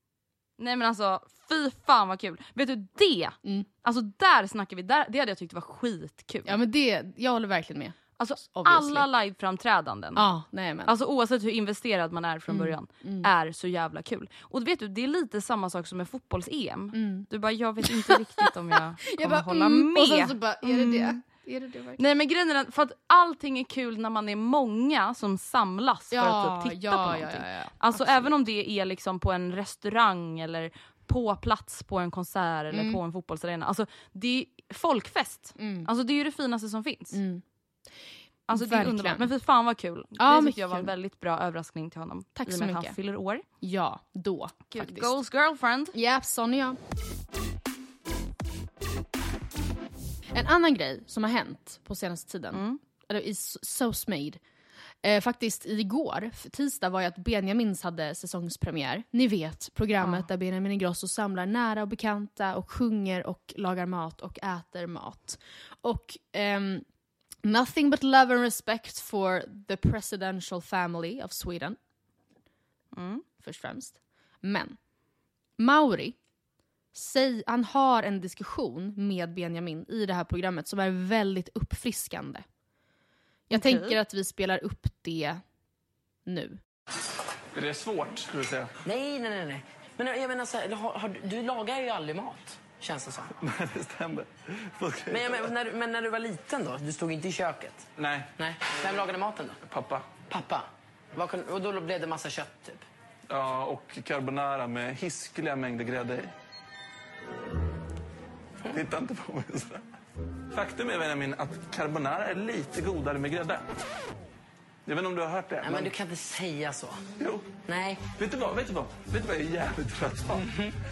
Nej men alltså, fy fan vad kul. Vet du det, Mm. alltså där snackar vi, där, det hade jag tyckt var skitkul. Ja men det, jag håller verkligen med. Alltså obviously. alla liveframträdanden, Ja, nej men. alltså oavsett hur investerad man är från Mm. början, är så jävla kul. Och vet du, det är lite samma sak som med fotbolls-EM. Mm. Du bara, jag vet inte riktigt om jag kommer jag bara, hålla mm, med. Och sen så bara, är det det? Mm. Är det det verkligen? Nej men grejen är för att allting är kul när man är många som samlas för att typ titta ja, på ja, någonting. ja, ja. Alltså Absolut. även om det är liksom på en restaurang eller på plats på en konsert eller Mm. på en fotbollsarena. Alltså det är folkfest. Mm. Alltså det är ju det finaste som finns. Alltså det är underbart. Men fy fan vad kul. Ja, det tyckte mycket jag var en väldigt bra överraskning till honom. Tack I och så med att mycket. han fyller år. Ja, då faktiskt. Goals girlfriend. Ja, sån är jag. En annan grej som har hänt på senaste tiden, Mm. eller i Sauce Made, eh, faktiskt igår, tisdag, var ju att Benjamins hade säsongspremiär. Ni vet, programmet där Benjamin Ingrosso samlar nära och bekanta och sjunger och lagar mat och äter mat. Och ehm, nothing but love and respect for the presidential family of Sweden. Mm. Först och främst. Men Mauri, säg, han har en diskussion med Benjamin i det här programmet som är väldigt uppfriskande. Jag Okej. tänker att vi spelar upp det nu. Är det svårt, skulle du säga? Nej, nej, nej. nej. Men jag menar så här, har, har, du- du lagar ju aldrig mat, känns det som. Nej, det stämmer. Jag Men, menar, när, du- men när du var liten då? Du stod inte i köket? Nej, Nej. Vem lagade maten då? pappa. Pappa? Och då blev det massa kött, typ? Ja, och carbonara med hiskeliga mängder grädde i. Titta inte på mig sådär. Faktum är Benjamin att carbonara är lite godare med grädde. Jag vet inte om du har hört det. Nej, men du kan inte säga så. Jo. Nej. Vet du vad? Vet du vad? Vet du vad jag är jävligt trött på?